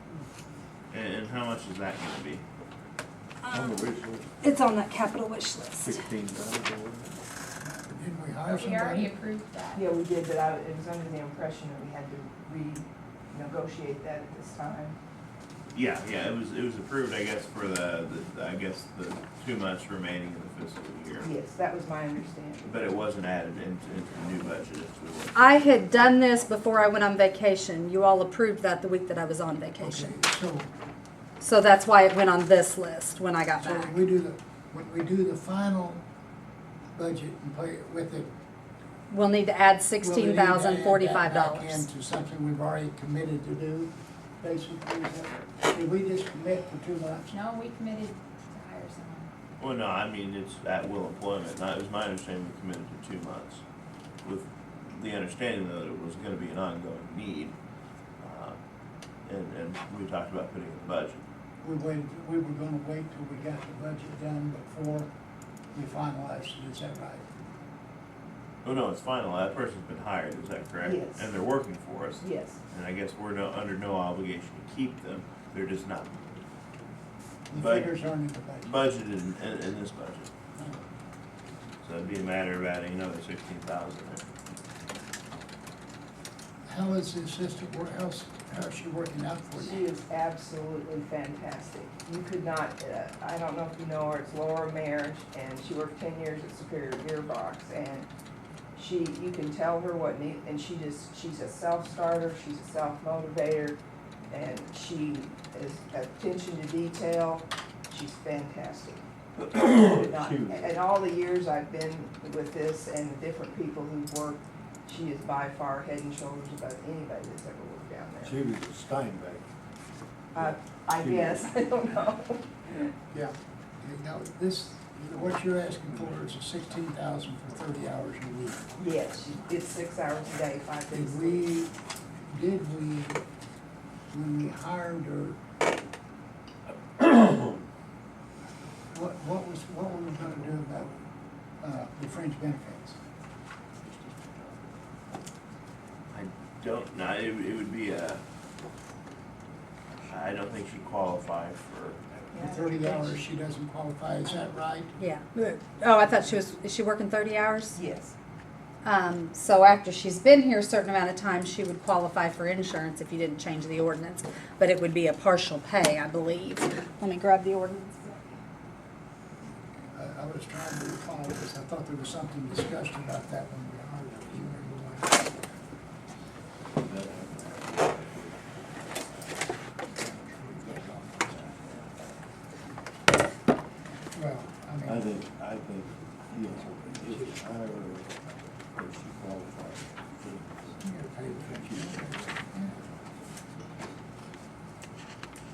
And, and how much is that gonna be? On the wish It's on that capital wish list. sixteen thousand. Didn't we hire But we already somebody? approved that. Yeah, we did, but I, it was under the impression that we had to renegotiate that at this time. Yeah, yeah, it was, it was approved, I guess, for the, the, I guess, the two months remaining of the fiscal year. Yes, that was my understanding. But it wasn't added into, into the new budget, if we were. I had done this before I went on vacation. You all approved that the week that I was on Okay, vacation. so, So that's why it went on this list when I got so back. when we do the, when we do the final budget and play it with it. We'll need to add will we need sixteen to add that thousand forty-five back dollars. Into something we've already committed to do, basically, is that- did we just commit for two months? No, we committed to hire someone. Well, no, I mean, it's at will employment, not, it was my understanding we committed to two months, with the understanding that it was gonna be an ongoing need. Uh, And, and we talked about putting it in the budget. We waited, we were gonna wait till we got the budget done before we finalized it, is that right? Oh, no, it's final, that person's been hired, is that correct? Yes. And they're working for us, Yes, and I guess we're no, under no obligation to keep them, they're just not The But- figures aren't in the budget. budgeted in, in, in this budget. So it'd be a matter of adding another sixteen thousand. How is the assistant, wor- how's, how's she working out for she you? is absolutely fantastic. You could not, uh, I don't know if you know her, it's Laura Marriage, and she worked ten years at Superior Gearbox, and she, you can tell her what need, and she just, she's a self-starter, she's a self-motivator, and she is attention to detail, she's fantastic. Not- And all the years I've been with this and the different people who've worked, she is by far head and shoulders above anybody that's ever worked down there. She was a Steinbeck. Uh, I she- guess, I don't know. Yeah, you know, this, what you're asking for is a sixteen thousand for thirty hours a week. Yes, she it's six hours a day, five days a Did we, week. did we, when we hired her, what, what was, what were we gonna do about, uh, the fringe benefits? I don't, know. it, it would be a, I don't think she'd qualify for, For thirty hours, she doesn't qualify, is that right? Yeah. Oh, I thought she was, is she working thirty hours? Yes, Um, so after she's been here a certain amount of time, she would qualify for insurance if you didn't change the ordinance. But it would be a partial pay, I believe. Let me grab the ordinance. Uh, I, I was trying to recall this, I thought there was something discussed about that when we hired her, Do you remember what? Well, I I mean, think, I think, you know, if you hire her, if she qualifies. you get paid for it.